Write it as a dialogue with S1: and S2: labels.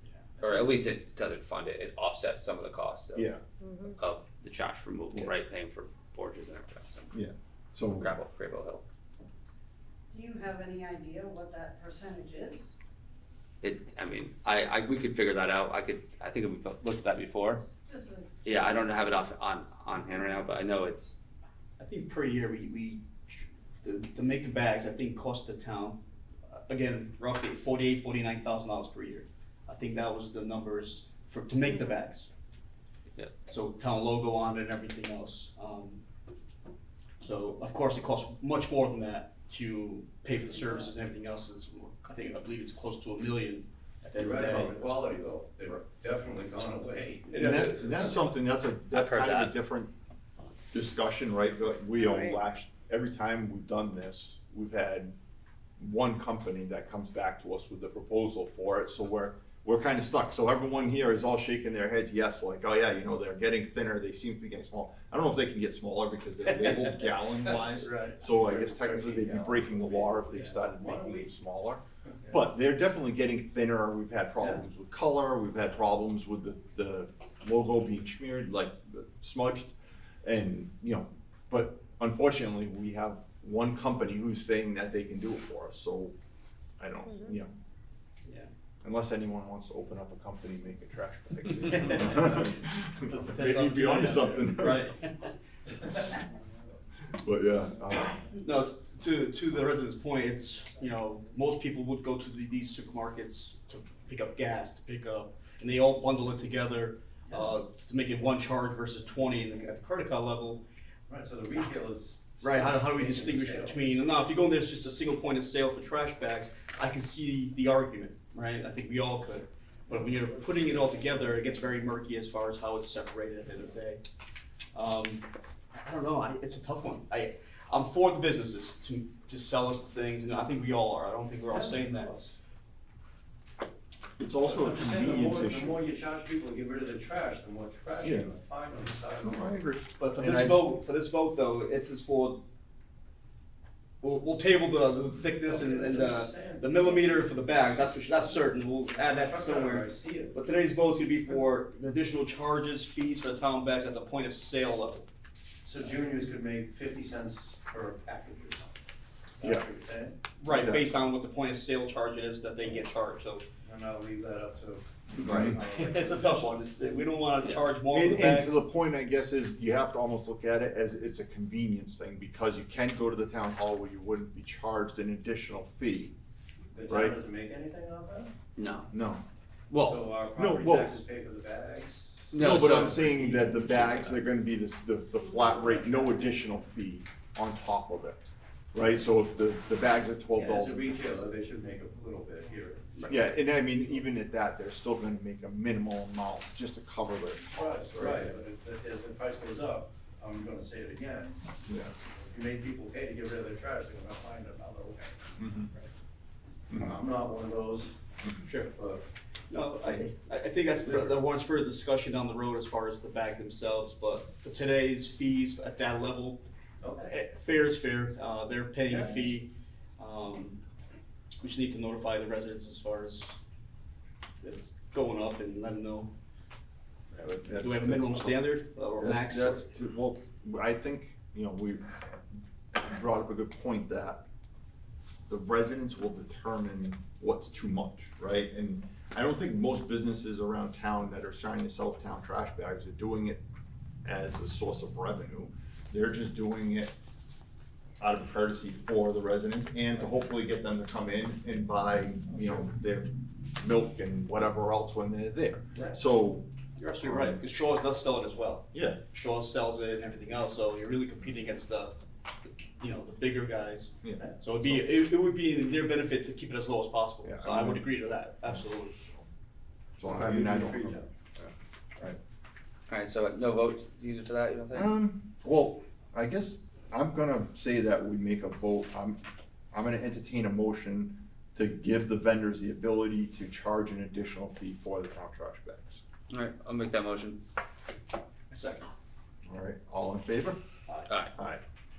S1: Or at least it doesn't fund it, it offsets some of the costs of,
S2: Yeah,
S1: of the trash removal,
S2: Yeah.
S1: right, paying for porches and everything, so.
S2: so
S1: Gravel, Gravel Hill.
S3: Do you have any idea what that percentage is?
S1: It, I mean, I, I, we could figure that out, I could, I think we've looked at that before.
S3: Just a
S1: Yeah, I don't have it off, on, on hand right now, but I know it's,
S4: I think per year, we, we, to, to make the bags, I think cost the town, uh, again, roughly forty-eight, forty-nine thousand dollars per year. I think that was the numbers for, to make the bags.
S1: Yeah.
S4: So town logo on it and everything else, um, so of course, it costs much more than that to pay for the services and everything else, it's, I think, I believe it's close to a million at the
S5: They
S4: end of
S5: read
S4: the day.
S5: about the quality though, they've definitely gone away.
S2: and that, that's something, that's a, that's
S1: heard
S2: kind of a
S1: that.
S2: different discussion, right? But we all
S3: Right.
S2: last, every time we've done this, we've had one company that comes back to us with the proposal for it, so we're, we're kind of stuck. So everyone here is all shaking their heads, yes, like, oh yeah, you know, they're getting thinner, they seem to be getting small. I don't know if they can get smaller because they're labeled gallon wise.
S4: Right.
S2: So I guess technically they'd be breaking the law if they started making them smaller. But they're definitely getting thinner, we've had problems with color, we've had problems with the, the logo being smeared, like smudged. And, you know, but unfortunately, we have one company who's saying that they can do it for us, so I don't, you know.
S4: Yeah.
S2: Unless anyone wants to open up a company, make a trash bag. Maybe
S4: Potential
S2: you'd be onto
S4: opportunity out
S2: something.
S4: there. Right.
S2: But yeah, uh,
S4: No, s- to, to the resident's point, it's, you know, most people would go to the- these supermarkets to pick up gas, to pick up, and they all bundle it together, uh, to make it one charge versus twenty in the- at the credit card level.
S5: Right, so the retail is.
S4: Right, how, how do we distinguish
S5: Retail.
S4: between, now, if you go in there, it's just a single point of sale for trash bags, I can see the argument, right? I think we all could. But when you're putting it all together, it gets very murky as far as how it's separated at the end of the day. Um, I don't know, I, it's a tough one. I, I'm for the businesses to, to sell us the things, and I think we all are, I don't think we're all saying that.
S2: it's also a
S5: I'm just saying, the more-
S2: convenience
S5: The
S2: issue.
S5: more you charge people to get rid of the trash, the more trash
S2: Yeah.
S5: you're gonna find on the side of the road.
S2: agree.
S4: But for
S2: And
S4: this
S2: I-
S4: vote, for this vote though, it's just for, we'll, we'll table the, the thickness and, and,
S5: That's what
S4: uh,
S5: I'm saying.
S4: the millimeter for the bags, that's for sure, that's certain, we'll add that
S5: Truck driver,
S4: somewhere.
S5: I see it.
S4: But today's vote's gonna be for the additional charges, fees for the town bags at the point of sale level.
S5: So juniors could make fifty cents per package or something.
S2: Yeah.
S5: That's what you're saying?
S4: Right, based on what the point of sale charge it is that they get charged, so.
S5: And I'll leave that up to.
S2: Right.
S4: It's a tough one, it's, we don't wanna
S1: Yeah.
S4: charge more for
S2: And,
S4: the
S2: and
S4: bags.
S2: to the point, I guess, is you have to almost look at it as it's a convenience thing, because you can go to the town hall where you wouldn't be charged an additional fee.
S5: The
S2: Right.
S5: town doesn't make anything off that?
S1: no,
S2: No.
S1: well,
S5: So our
S2: no,
S5: property
S2: well-
S5: taxes pay for the bags?
S1: no.
S2: No, but
S1: so-
S2: I'm saying that the
S1: Should say
S2: bags
S1: that.
S2: are gonna be the, the, the flat rate, no additional fee on top of it, right? So if the, the bags are twelve
S5: Yeah,
S2: dollars.
S5: As a retailer, they should make a little bit here.
S2: Yeah, and I mean, even at that, they're still gonna make a minimal amount just to cover their
S5: Right,
S2: costs, right?
S5: right, but if, if the price goes up, I'm gonna say it again,
S2: Yeah.
S5: if you make people pay to get rid of their trash, they're gonna find another way.
S2: Mhm. Mm-hmm.
S5: I'm not one of those,
S4: Sure.
S5: but
S4: No, I, I I think that's, for- that warrants further discussion down the road as far as the bags themselves, but for today's fees at that level,
S5: Okay.
S4: Eh, Fair is fair, uh, they're paying a fee, um, we just need to notify the residents as far as it's going up and let them know. Do we have a minimum standard or
S2: That's,
S4: max?
S2: that's, too- well, I think, you know, we brought up a good point that the residents will determine what's too much, right? And I don't think most businesses around town that are trying to sell town trash bags are doing it as a source of revenue. They're just doing it out of courtesy for the residents and to hopefully get them to come in and buy, you know, their milk and whatever else when they're there.
S5: Right.
S2: So,
S4: You're absolutely right, because Shaw's does sell it as well.
S2: yeah,
S4: Shaw's sells it and everything else, so you're really competing against the, you know, the bigger guys.
S2: yeah.
S4: So it'd be, it, it would be in their benefit to keep it as low as possible,
S2: Yeah,
S4: so
S2: I
S4: I would
S2: mean-
S4: agree to that, absolutely.
S2: So I mean, I don't know.
S1: Alright, so no vote needed for that, you don't think?
S2: Um, well, I guess I'm gonna say that we make a vote, I'm, I'm gonna entertain a motion to give the vendors the ability to charge an additional fee for the town trash bags.
S1: Alright, I'll make that motion.
S4: Second.
S2: Alright, all in favor?
S1: Aye.
S2: Aye.